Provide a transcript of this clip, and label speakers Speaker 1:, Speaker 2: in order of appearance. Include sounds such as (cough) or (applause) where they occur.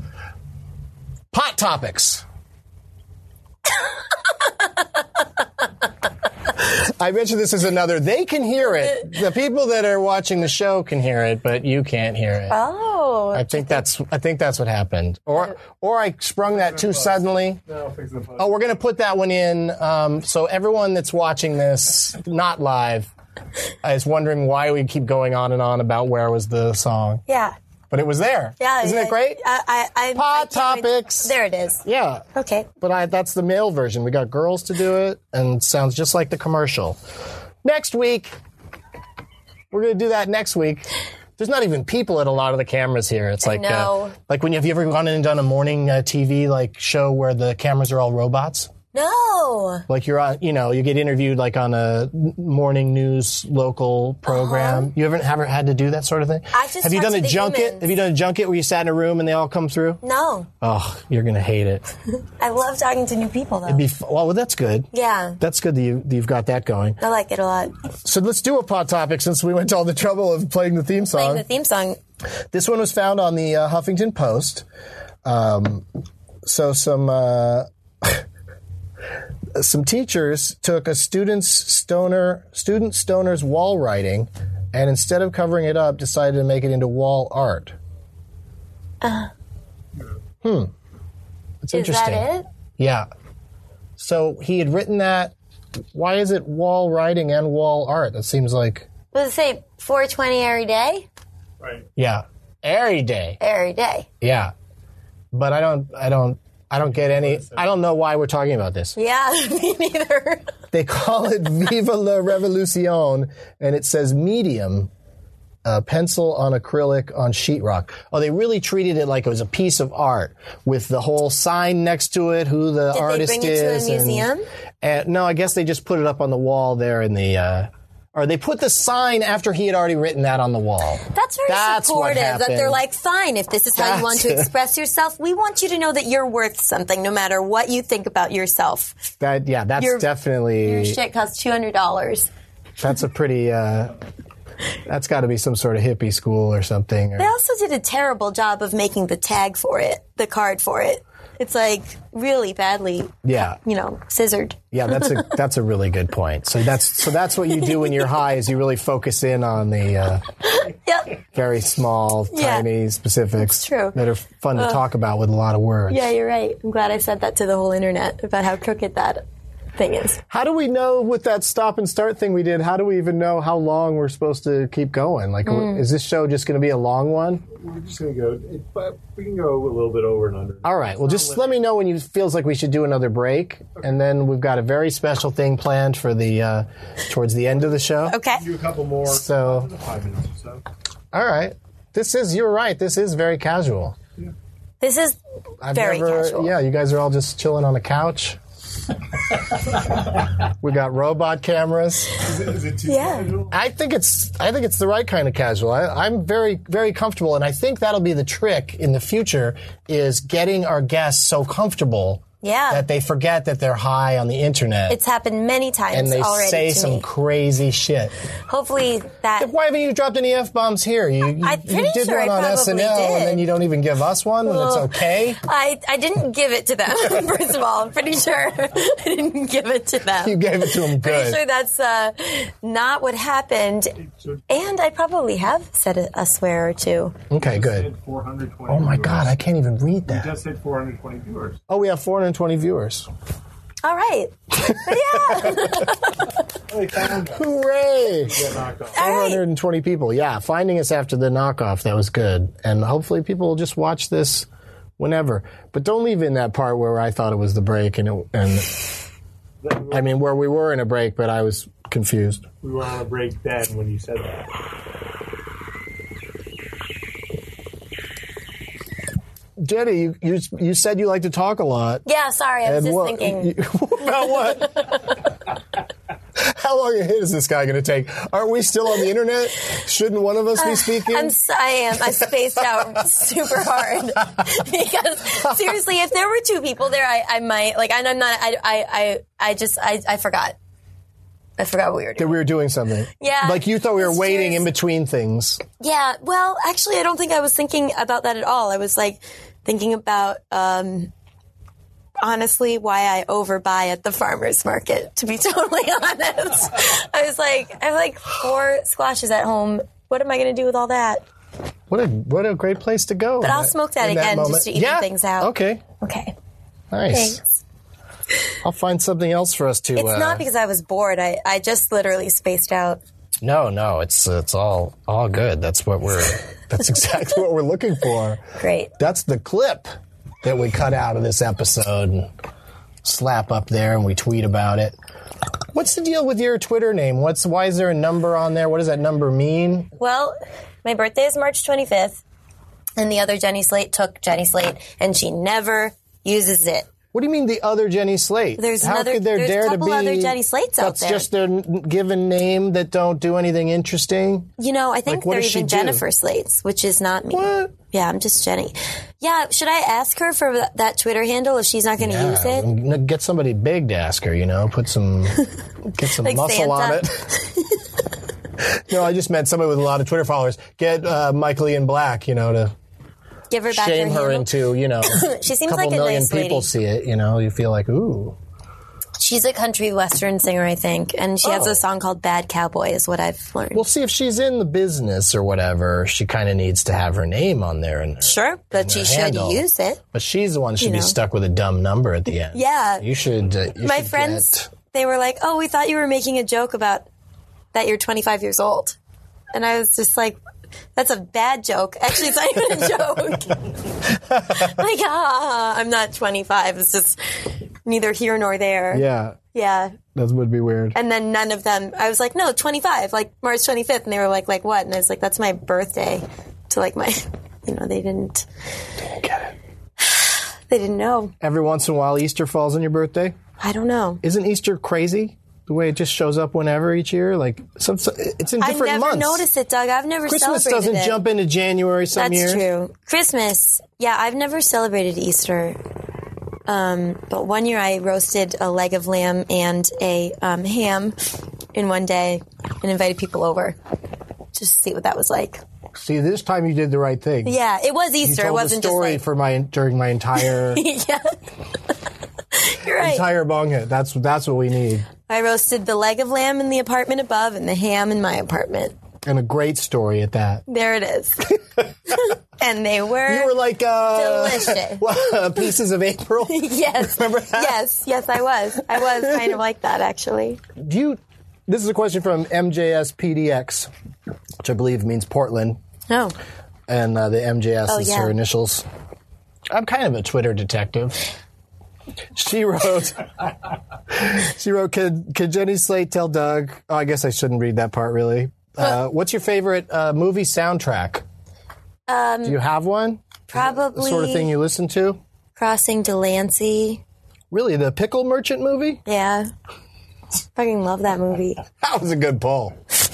Speaker 1: Pot Topics. I bet you this is another. They can hear it.
Speaker 2: (laughs)
Speaker 1: The people that are watching the show can hear it, but you can't hear it.
Speaker 3: Oh,
Speaker 1: I think that's I think that's what happened. Or or I sprung that too suddenly.
Speaker 4: No, fix the phone.
Speaker 1: Oh, we're gonna put that one in. Um, so everyone that's watching this not live is wondering why we keep going on and on about where was the song.
Speaker 3: yeah.
Speaker 1: but it was there.
Speaker 3: Yeah,
Speaker 1: Isn't it great?
Speaker 3: I, I, I,
Speaker 1: Pod
Speaker 3: I can't wait-
Speaker 1: topics.
Speaker 3: There it is.
Speaker 1: yeah.
Speaker 3: Okay.
Speaker 1: But I, that's the male version. We got girls to do it, and it sounds just like the commercial. Next week, we're going to do that next week. There's not even people at a lot of the cameras here. It's like,
Speaker 3: know.
Speaker 1: uh, like when you, have you ever gone in and done a morning uh, TV like show where the cameras are all robots?
Speaker 3: No.
Speaker 1: Like you're on, you know, you get interviewed like on a morning news local program. You haven't ever had to do that sort of thing.
Speaker 3: I've Uh-huh. just
Speaker 1: have you
Speaker 3: talked
Speaker 1: done
Speaker 3: to
Speaker 1: a
Speaker 3: the
Speaker 1: junket?
Speaker 3: humans.
Speaker 1: Have you done a junket where you sat in a room and they all come through?
Speaker 3: No.
Speaker 1: Oh, you're gonna hate it.
Speaker 3: I love talking to new people though.
Speaker 1: Be- well, that's good.
Speaker 3: yeah.
Speaker 1: That's good that, you, that you've got that going.
Speaker 3: I like it a lot.
Speaker 1: So let's do a pod topic since we went to all the trouble of playing the theme
Speaker 3: Playing
Speaker 1: song.
Speaker 3: the theme song.
Speaker 1: this one was found on the uh, Huffington Post. Um, so some uh, (laughs) some teachers took a student's stoner student stoner's wall writing, and instead of covering it up, decided to make it into wall art. Uh, hmm. It's
Speaker 3: Uh-huh. Is
Speaker 1: interesting.
Speaker 3: that it?
Speaker 1: Yeah. So he had written that. Why is it wall writing and wall art? That seems like
Speaker 3: Was it say 420 every day?
Speaker 4: Right.
Speaker 1: yeah, every day.
Speaker 3: Every day.
Speaker 1: Yeah, but I don't, I don't, I don't get any. I don't know why we're talking about this.
Speaker 3: Yeah, (laughs) me neither.
Speaker 1: They call it (laughs) "Viva la Revolucion," and it says medium. Uh, pencil on acrylic on sheetrock. Oh, they really treated it like it was a piece of art with the whole sign next to it, who the
Speaker 3: Did they
Speaker 1: artist
Speaker 3: bring it to a
Speaker 1: is. and-
Speaker 3: museum?
Speaker 1: And no, I guess they just put it up on the wall there in the, uh, or they put the sign after he had already written that on the wall.
Speaker 3: That's very
Speaker 1: That's what
Speaker 3: supportive that they're
Speaker 1: happened.
Speaker 3: like, fine, if this is how
Speaker 1: That's-
Speaker 3: you want to express yourself, we want you to know that you're worth something no matter what you think about yourself.
Speaker 1: That yeah, that's
Speaker 3: Your- Your
Speaker 1: definitely
Speaker 3: shit costs $200.
Speaker 1: that's a pretty. Uh, that's got to be some sort of hippie school or something. or-
Speaker 3: They also did a terrible job of making the tag for it, the card for it. It's like really badly,
Speaker 1: yeah,
Speaker 3: you know, scissored.
Speaker 1: yeah, that's
Speaker 3: (laughs)
Speaker 1: a that's a really good point. So that's so that's what you do when you're high is you really focus in on the uh,
Speaker 3: Yep.
Speaker 1: very small,
Speaker 3: Yeah.
Speaker 1: tiny specifics
Speaker 3: true. Uh,
Speaker 1: that are fun to talk about with a lot of words.
Speaker 3: Yeah, you're right. I'm glad I said that to the whole internet about how crooked that thing is.
Speaker 1: How do we know with that stop and start thing we did? How do we even know how long we're supposed to keep going? Like,
Speaker 3: Mm.
Speaker 1: is this show just going to be a long one?
Speaker 4: We're just gonna go. It, but we can go a little bit over and under.
Speaker 1: All right. Well, just let me know when you feels like we should do another break, and then we've got a very special thing planned for the uh, towards the end of the show.
Speaker 3: Okay.
Speaker 4: Do a couple more.
Speaker 1: So,
Speaker 4: five minutes or so.
Speaker 1: all right. This is you're right. This is very casual.
Speaker 3: This is
Speaker 1: I've
Speaker 3: Very casual.
Speaker 1: Yeah, you guys are all just chilling on the couch. we got robot cameras.
Speaker 4: Is it, is it too
Speaker 3: Yeah.
Speaker 4: casual?
Speaker 1: I think it's I think it's the right kind of casual. I, I'm very very comfortable, and I think that'll be the trick in the future is getting our guests so comfortable
Speaker 3: Yeah.
Speaker 1: that they forget that they're high on the internet.
Speaker 3: it's happened many times
Speaker 1: and they
Speaker 3: already
Speaker 1: say
Speaker 3: to
Speaker 1: some
Speaker 3: me.
Speaker 1: crazy shit.
Speaker 3: Hopefully that
Speaker 1: Why haven't you dropped any f bombs here? You, you,
Speaker 3: I'm
Speaker 1: you
Speaker 3: pretty
Speaker 1: did
Speaker 3: sure
Speaker 1: one
Speaker 3: I
Speaker 1: on
Speaker 3: probably
Speaker 1: SNL,
Speaker 3: did.
Speaker 1: and then you don't even give us one when it's
Speaker 3: Ugh.
Speaker 1: okay.
Speaker 3: I, I didn't give it to them. (laughs) First of all, I'm pretty sure (laughs) I didn't give it to them.
Speaker 1: You gave it to them
Speaker 3: (laughs) pretty
Speaker 1: good.
Speaker 3: sure that's uh, not what happened. And I probably have said a, a swear or two.
Speaker 1: Okay, good.
Speaker 4: Hit 420
Speaker 1: Oh my
Speaker 4: viewers.
Speaker 1: god, I can't even read
Speaker 4: We
Speaker 1: that.
Speaker 4: just hit 420 viewers.
Speaker 1: Oh, we have 420 viewers.
Speaker 3: All right.
Speaker 4: They found us.
Speaker 1: Hooray!
Speaker 4: Got knocked off.
Speaker 3: All right.
Speaker 1: 420 people. Yeah, finding us after the knockoff that was good, and hopefully people will just watch this whenever. But don't leave in that part where I thought it was the break, and it, and I mean where we were in a break, but I was confused.
Speaker 4: We were on a break then when you said that.
Speaker 1: Jenny, you, you you said you like to talk a lot.
Speaker 3: Yeah, sorry. I was just
Speaker 1: what-
Speaker 3: thinking.
Speaker 1: you- (laughs) about what? How long a hit is this guy going to take? Aren't we still on the internet? Shouldn't one of us be speaking?
Speaker 3: Uh, I'm, s- I am. I spaced out super hard (laughs) because seriously, if there were two people there, I, I might like. And I'm not. I, I, I, I just. I, I forgot. I forgot what we were doing.
Speaker 1: that we were doing something.
Speaker 3: Yeah.
Speaker 1: Like you thought we were
Speaker 3: It's
Speaker 1: waiting
Speaker 3: serious.
Speaker 1: in between things.
Speaker 3: Yeah, well, actually, I don't think I was thinking about that at all. I was like thinking about, um, honestly, why I overbuy at the farmer's market, to be (laughs) totally honest. I was like, I have like four squashes at home. What am I going to do with all that?
Speaker 1: What a what a great place to go. But
Speaker 3: I'll smoke that again just to even
Speaker 1: yeah.
Speaker 3: things out.
Speaker 1: Okay.
Speaker 3: Okay,
Speaker 1: Nice.
Speaker 3: thanks.
Speaker 1: I'll find something else for us to.
Speaker 3: It's
Speaker 1: uh,
Speaker 3: not because I was bored. I, I just literally spaced out.
Speaker 1: No, no, it's it's all all good. That's what
Speaker 3: (laughs)
Speaker 1: we're that's exactly what we're looking for.
Speaker 3: Great.
Speaker 1: That's the clip that we cut out of this episode and slap up there and we tweet about it. What's the deal with your Twitter name? What's why is there a number on there? What does that number mean?
Speaker 3: Well, my birthday is March 25th, and the other Jenny Slate took Jenny Slate, and she never uses it.
Speaker 1: What do you mean the other Jenny Slate?
Speaker 3: There's
Speaker 1: How
Speaker 3: another-
Speaker 1: could there
Speaker 3: there's a
Speaker 1: dare
Speaker 3: couple
Speaker 1: to be
Speaker 3: other Jenny Slates out
Speaker 1: that's
Speaker 3: there.
Speaker 1: just their n- given name that don't do anything interesting.
Speaker 3: You know, I think
Speaker 1: Like, what
Speaker 3: they're
Speaker 1: does she
Speaker 3: even
Speaker 1: do?
Speaker 3: Jennifer Slates, which is not me.
Speaker 1: What?
Speaker 3: Yeah, I'm just Jenny. Yeah, should I ask her for th- that Twitter handle if she's not going to use
Speaker 1: Yeah,
Speaker 3: it?
Speaker 1: n- Get somebody big to ask her, you know, put
Speaker 3: (laughs)
Speaker 1: some get some
Speaker 3: Like
Speaker 1: muscle on
Speaker 3: Santa.
Speaker 1: it. (laughs) no, I just meant somebody with a lot of Twitter followers. Get uh, Michael Ian Black, you know, to
Speaker 3: Give her back
Speaker 1: shame
Speaker 3: her,
Speaker 1: her
Speaker 3: handle.
Speaker 1: into, you know,
Speaker 3: (laughs) She seems
Speaker 1: couple
Speaker 3: like a
Speaker 1: million
Speaker 3: nice
Speaker 1: people
Speaker 3: lady.
Speaker 1: see it, you know, you feel like, ooh.
Speaker 3: She's a country western singer, I think, and she has
Speaker 1: Oh.
Speaker 3: a song called "Bad Cowboy," is what I've learned.
Speaker 1: We'll see if she's in the business or whatever. She kind of needs to have her name on there. And
Speaker 3: sure, but she should
Speaker 1: handle.
Speaker 3: use it.
Speaker 1: But she's the one who should
Speaker 3: You
Speaker 1: be
Speaker 3: know.
Speaker 1: stuck with a dumb number at the end.
Speaker 3: Yeah.
Speaker 1: You should. Uh, you
Speaker 3: My
Speaker 1: should
Speaker 3: friends,
Speaker 1: get-
Speaker 3: they were like, "Oh, we thought you were making a joke about that you're 25 years old," and I was just like, "That's a bad joke. Actually, it's not even a joke. (laughs) like, ah, I'm not 25. It's just neither here nor there.
Speaker 1: yeah.
Speaker 3: yeah.
Speaker 1: That would be weird.
Speaker 3: And then none of them. I was like, "No, 25, like March 25th," and they were like, "Like what?" And I was like, "That's my birthday." To like my, (laughs) you know, they didn't,
Speaker 1: Get it.
Speaker 3: they didn't know.
Speaker 1: Every once in a while, Easter falls on your birthday.
Speaker 3: I don't know.
Speaker 1: Isn't Easter crazy? The way it just shows up whenever each year, like some, so- it's in
Speaker 3: I
Speaker 1: different
Speaker 3: never
Speaker 1: months.
Speaker 3: noticed it, Doug. I've never
Speaker 1: Christmas
Speaker 3: celebrated
Speaker 1: doesn't
Speaker 3: it.
Speaker 1: jump into January some
Speaker 3: That's
Speaker 1: years.
Speaker 3: true. Christmas. Yeah, I've never celebrated Easter. Um, but one year I roasted a leg of lamb and a um, ham in one day and invited people over just to see what that was like.
Speaker 1: See, this time you did the right thing.
Speaker 3: Yeah, it was
Speaker 1: you
Speaker 3: Easter.
Speaker 1: told
Speaker 3: it wasn't
Speaker 1: the story for my during my
Speaker 3: (laughs)
Speaker 1: entire
Speaker 3: just like. yeah. You're right.
Speaker 1: entire bong hit. That's that's what we need.
Speaker 3: I roasted the leg of lamb in the apartment above and the ham in my apartment.
Speaker 1: And a great story at that.
Speaker 3: There it is. (laughs) and they
Speaker 1: You were like uh, (laughs)
Speaker 3: delicious.
Speaker 1: pieces of
Speaker 3: (laughs)
Speaker 1: April.
Speaker 3: Yes.
Speaker 1: Remember that?
Speaker 3: Yes, yes, I was. I was kind of like that, actually.
Speaker 1: Do you? This is a question from MJSPDX, which I believe means Portland,
Speaker 3: No.
Speaker 1: and uh, the MJS
Speaker 3: Oh,
Speaker 1: is
Speaker 3: yeah.
Speaker 1: her initials. I'm kind of a Twitter detective. She wrote. (laughs) she wrote. Could could Jenny Slate tell Doug? Oh, I guess I shouldn't read that part really. Uh, what's your favorite uh, movie soundtrack?
Speaker 3: um,
Speaker 1: Do you have one? The
Speaker 3: Probably
Speaker 1: sort of thing you listen to?
Speaker 3: crossing Delancey.
Speaker 1: Really, the Pickle Merchant movie?
Speaker 3: Yeah. Fucking love that movie.
Speaker 1: (laughs) That was a good poll.